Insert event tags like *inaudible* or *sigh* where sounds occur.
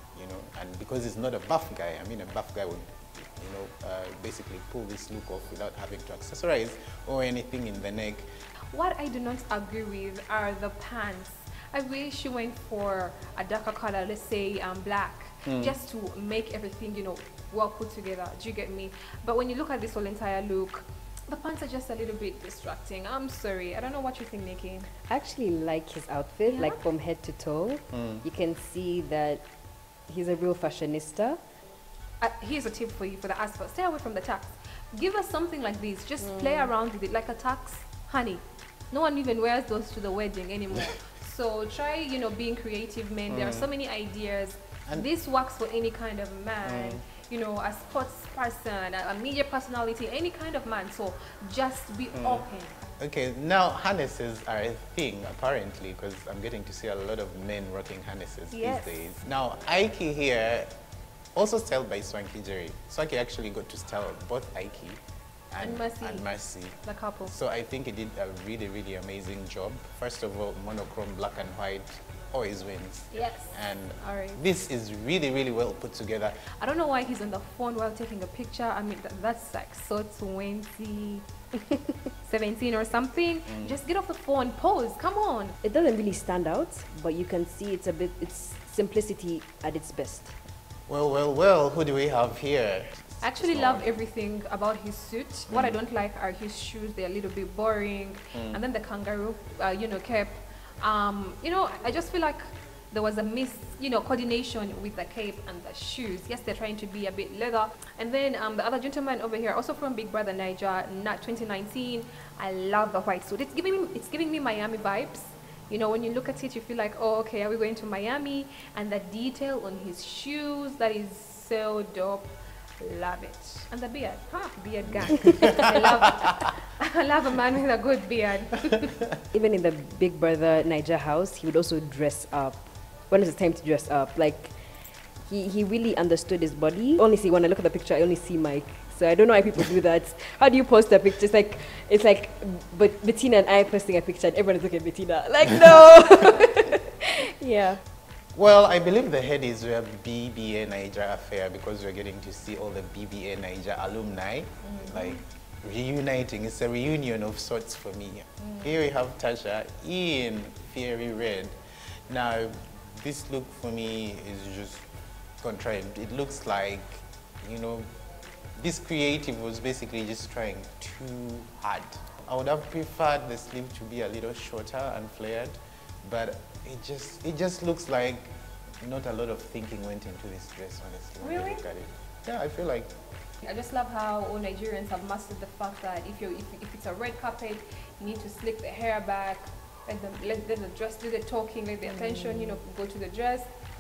you know, and because he's not a buff guy, I mean, a buff guy would, you know, uh, basically pull this look off without having to accessorize or anything in the neck. What I do not agree with are the pants. I wish you went for a darker color, let's say um, black, just to make everything, you know, well put together. Do you get me? But when you look at this whole entire look, the pants are just a little bit distracting. I'm sorry. I don't know what you think, Nikki. I actually like his outfit, Yeah? like from head to toe. You can see that he's a real fashionista. Uh, here's a tip for you for the ASFAs. Stay away from the tax. Give us something like this. Just play around with it like a tax, honey. No one even wears those to the wedding anymore. *laughs* so try, you know, being creative, man. There are mm. so many ideas. And- this works for any kind of man. Mm. You know, a sports person, a, a media personality, any kind of man. So just be mm. open. Okay, now harnesses are a thing apparently because I'm getting to see a lot of men rocking harnesses Yes. these days. Now, Ike here, also styled by Swanky Jerry. Swanky actually got to style both Ike and, And Mercy. and Mercy. The couple. So I think he did a really, really amazing job. First of all, monochrome black and white always wins. Yes. And All right. this is really, really well put together. I don't know why he's on the phone while taking a picture. I mean, th- that's like so 20, 17 or something. Mm. Just get off the phone, pose. Come on. It doesn't really stand out, but you can see it's a bit, it's simplicity at its best. Well, well, well, who do we have here? I actually love everything about his suit. What I don't like are his shoes. They're a little bit boring. And then the kangaroo, uh, you know, cape. Um, you know, I just feel like there was a miss, you know, coordination with the cape and the shoes. Yes, they're trying to be a bit leather. And then um, the other gentleman over here, also from Big Brother Naija, not 2019. I love the white suit. It's giving me, it's giving me Miami vibes. You know, when you look at it, you feel like, oh, okay, are we going to Miami? And the detail on his shoes, that is so dope. Love it. And the beard, huh? Beard gang. *laughs* I love, *laughs* I love a man with a good beard. *laughs* Even in the Big Brother Naija house, he would also dress up. When is it time to dress up? Like, he, he really understood his body. Honestly, when I look at the picture, I only see Mike. So I don't know why people do that. How do you post a picture? It's like, it's like, but Bettina and I posting a picture and everyone is looking at Bettina. Like, no. yeah. Well, I believe the head is where BBNaija affair because we're getting to see all the BBNaija alumni mm-hmm. like reuniting. It's a reunion of sorts for me. Mm. Here we have Tacha in fiery red. Now, this look for me is just contrived. It looks like, you know, this creative was basically just trying too hard. I would have preferred the sleeve to be a little shorter and flared, but it just it just looks like not a lot of thinking went into this dress, honestly. when you Really? Look at it. Yeah, I feel like I just love how all Nigerians have mastered the fact that if you if, if it's a red carpet, you need to slick the hair back, let them let, let the dress do the talking, let the mm. attention, you know, go to the dress,